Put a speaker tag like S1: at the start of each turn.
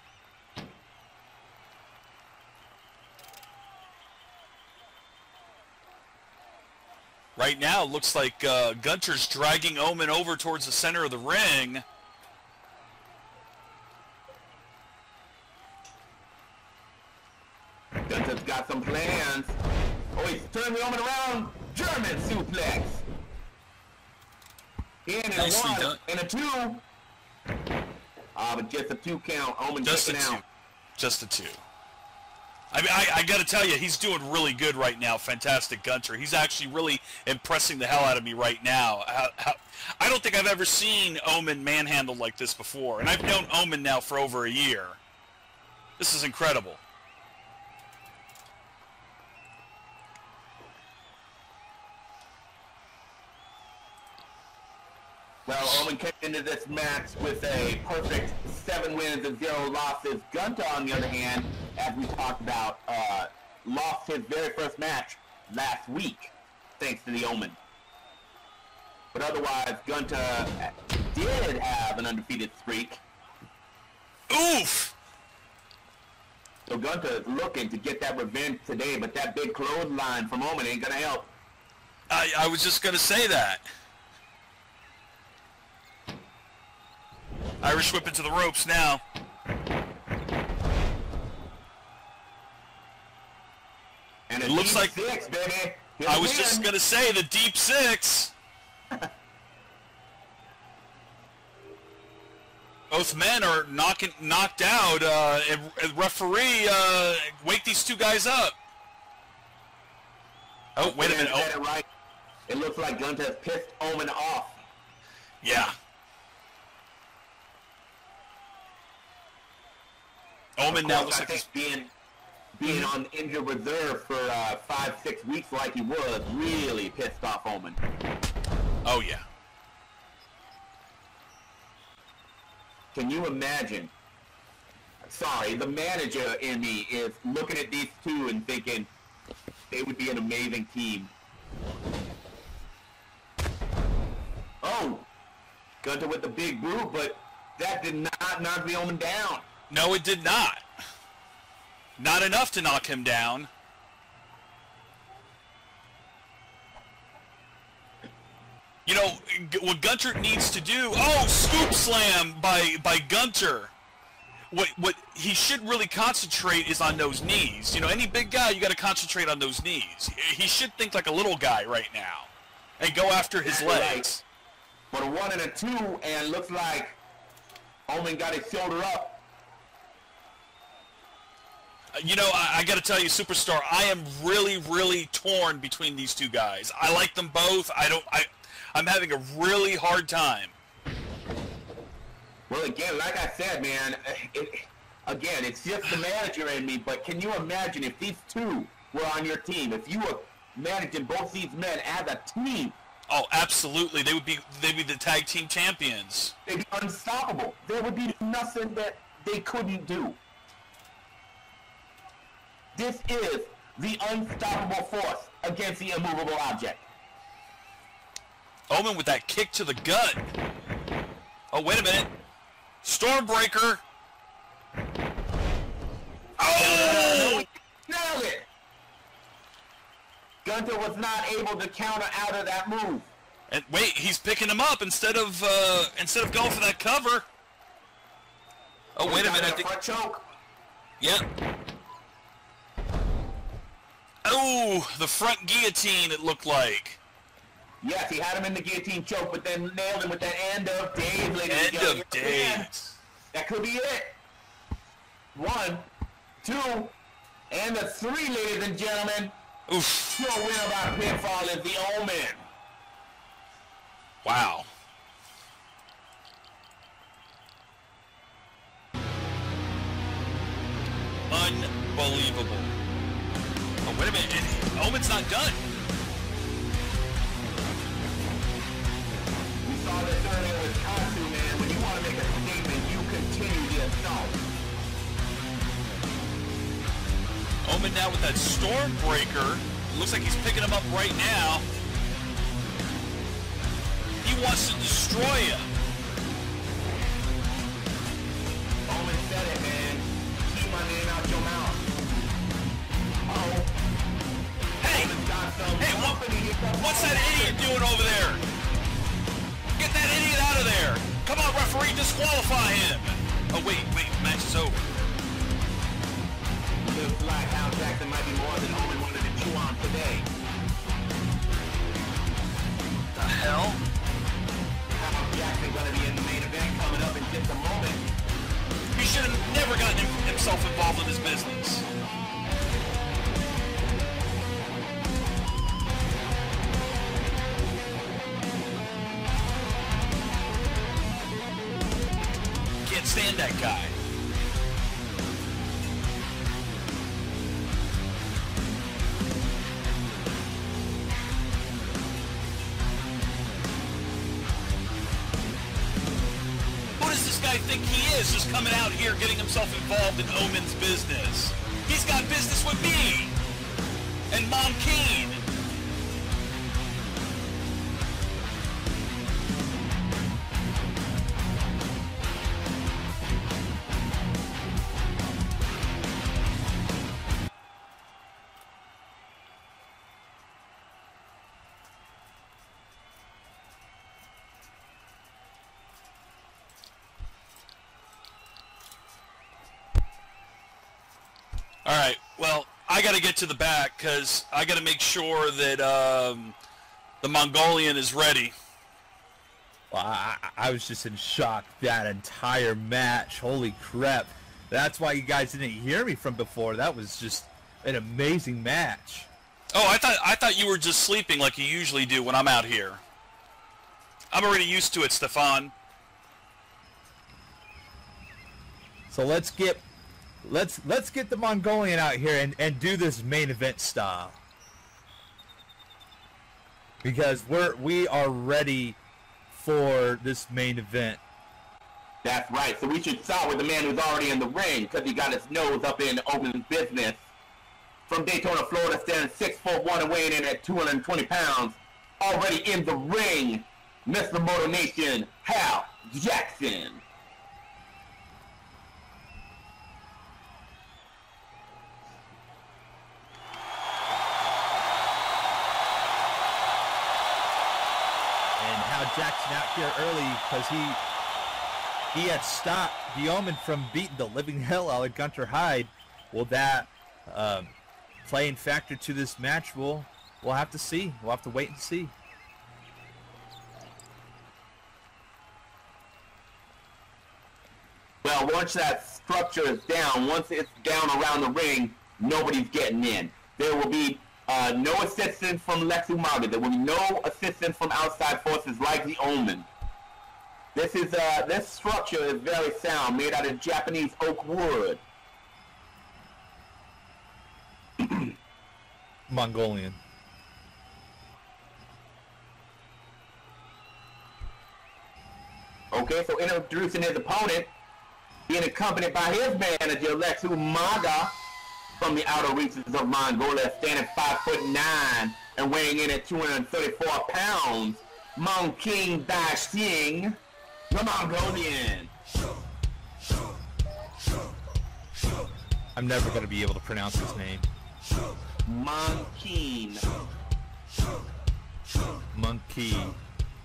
S1: Right now, it looks like uh, Gunter's dragging Omen over towards the center of the ring.
S2: Gunter's got some plans. Oh, he's turning the Omen around. German suplex. In and
S1: Nicely
S2: one
S1: done.
S2: and a two. Ah, but just a two count. Omen
S1: Just a
S2: kicking
S1: two. Just a two. I mean, I, I got to tell you, he's doing really good right now. Fantastic Gunter. He's actually really impressing the hell out of me right now. How, how, I don't think I've ever seen Omen manhandled like this before, and I've known Omen now for over a year. This is incredible.
S2: Omen came into this match with a perfect seven wins and zero losses. Gunter, on the other hand, as we talked about, uh, lost his very first match last week, thanks to the Omen. But otherwise, Gunter did have an undefeated streak.
S1: Oof!
S2: So Gunter is looking to get that revenge today, but that big clothesline from Omen ain't gonna help.
S1: I, I was just going to say that. Irish whip into the ropes now.
S2: And
S1: It looks like-
S2: six, baby.
S1: I was just going to say the deep six. Both men are knocking, knocked out. Uh, and, and referee, uh, wake these two guys up. Oh, wait a minute. Oh,
S2: it right. It looks like Gunter has pissed Omen off.
S1: yeah. Omen now looks
S2: I
S1: like he's
S2: being being on injured reserve for uh, five, six weeks like he was really pissed off Omen.
S1: Oh yeah.
S2: Can you imagine? Sorry, the manager in me is looking at these two and thinking they would be an amazing team. Oh, Gunter with the big boot, but that did not knock the Omen down.
S1: No, it did not. Not enough to knock him down. You know what Gunter needs to do. Oh, scoop slam by by Gunter. What what he should really concentrate is on those knees. You know, any big guy, you got to concentrate on those knees. He should think like a little guy right now, and go after his legs.
S2: But a one and a two, and looks like Omen got his shoulder up.
S1: You know, I, I got to tell you, superstar, I am really, really torn between these two guys. I like them both. I don't. I, I'm having a really hard time.
S2: Well, again, like I said, man, eh, it, again, it's just the manager in me, but can you imagine if these two were on your team, if you were managing both these men as a team,
S1: Oh, absolutely. They would be. They'd be the tag team champions.
S2: they'd be unstoppable. There would be nothing that they couldn't do. This is the unstoppable force against the immovable object.
S1: Omen with that kick to the gut. Oh, wait a minute. Stormbreaker. Oh!
S2: Nailed it! Gunter was not able to counter out of that move.
S1: And wait, he's picking him up instead of uh, instead of going for that cover. Oh, wait a minute. I think.
S2: front choke.
S1: Yep. Oh, the front guillotine. It looked like.
S2: Yes, he had him in the guillotine choke, but then nailed him with that end of days, ladies and
S1: End of days.
S2: That could be it. One, two, and the three, ladies and gentlemen.
S1: Oof.
S2: Your winner by pinfall is the Omen.
S1: Wow. Unbelievable. Omen's not done.
S2: We saw this earlier with Katsu, man. When you want to make a statement, you continue the assault.
S1: Omen now with that Stormbreaker. Looks like he's picking him up right now. He wants to destroy him. Hey, what,
S2: company. He's got
S1: what's that idiot doing over there? Get that idiot out of there! Come on, referee, disqualify him! Oh, wait, wait, match is over.
S2: Looks like Al Jackson might be more than Omen wanted to chew on today.
S1: The hell?
S2: Al Jackson gonna be in the main event coming up in just a moment.
S1: He should have never gotten himself involved in his business. That guy. Who does this guy think he is just coming out here getting himself involved in Omen's business? He's got business with me and Monkeen. To the back because I got to make sure that um, the Mongolian is ready.
S3: Well, I, I I was just in shock that entire match. Holy crap. That's why you guys didn't hear me from before. That was just an amazing match.
S1: Oh, I thought I thought you were just sleeping like you usually do when I'm out here. I'm already used to it, Stefan.
S3: So let's get let's let's get the Mongolian out here and, and do this main event style. Because we're we are ready for this main event.
S2: That's right. So we should start with the man who's already in the ring because he got his nose up in open business. From Daytona, Florida, standing six foot one and weighing in at 220 pounds. Already in the ring, Mr. Motor Nation, Hal Jackson.
S3: And Hal Jackson out here early because he he had stopped the Omen from beating the living hell out of Gunter Hyde. Will that um, playing factor to this match? We'll we'll have to see. We'll have to wait and see.
S2: Well, once that structure is down, once it's down around the ring, nobody's getting in. There will be uh, no assistance from Lex Umaga. There will be no assistance from outside forces like the Omen. This is uh, this structure is very sound, made out of Japanese oak wood.
S3: Mongolian.
S2: Okay, so introducing his opponent, being accompanied by his manager Lex Umaga. From the outer reaches of Mongolia, standing five foot nine and weighing in at 234 pounds, Mong King Daxing, the Mongolian.
S3: I'm never going to be able to pronounce his name.
S2: Monkeen.
S3: Monkey.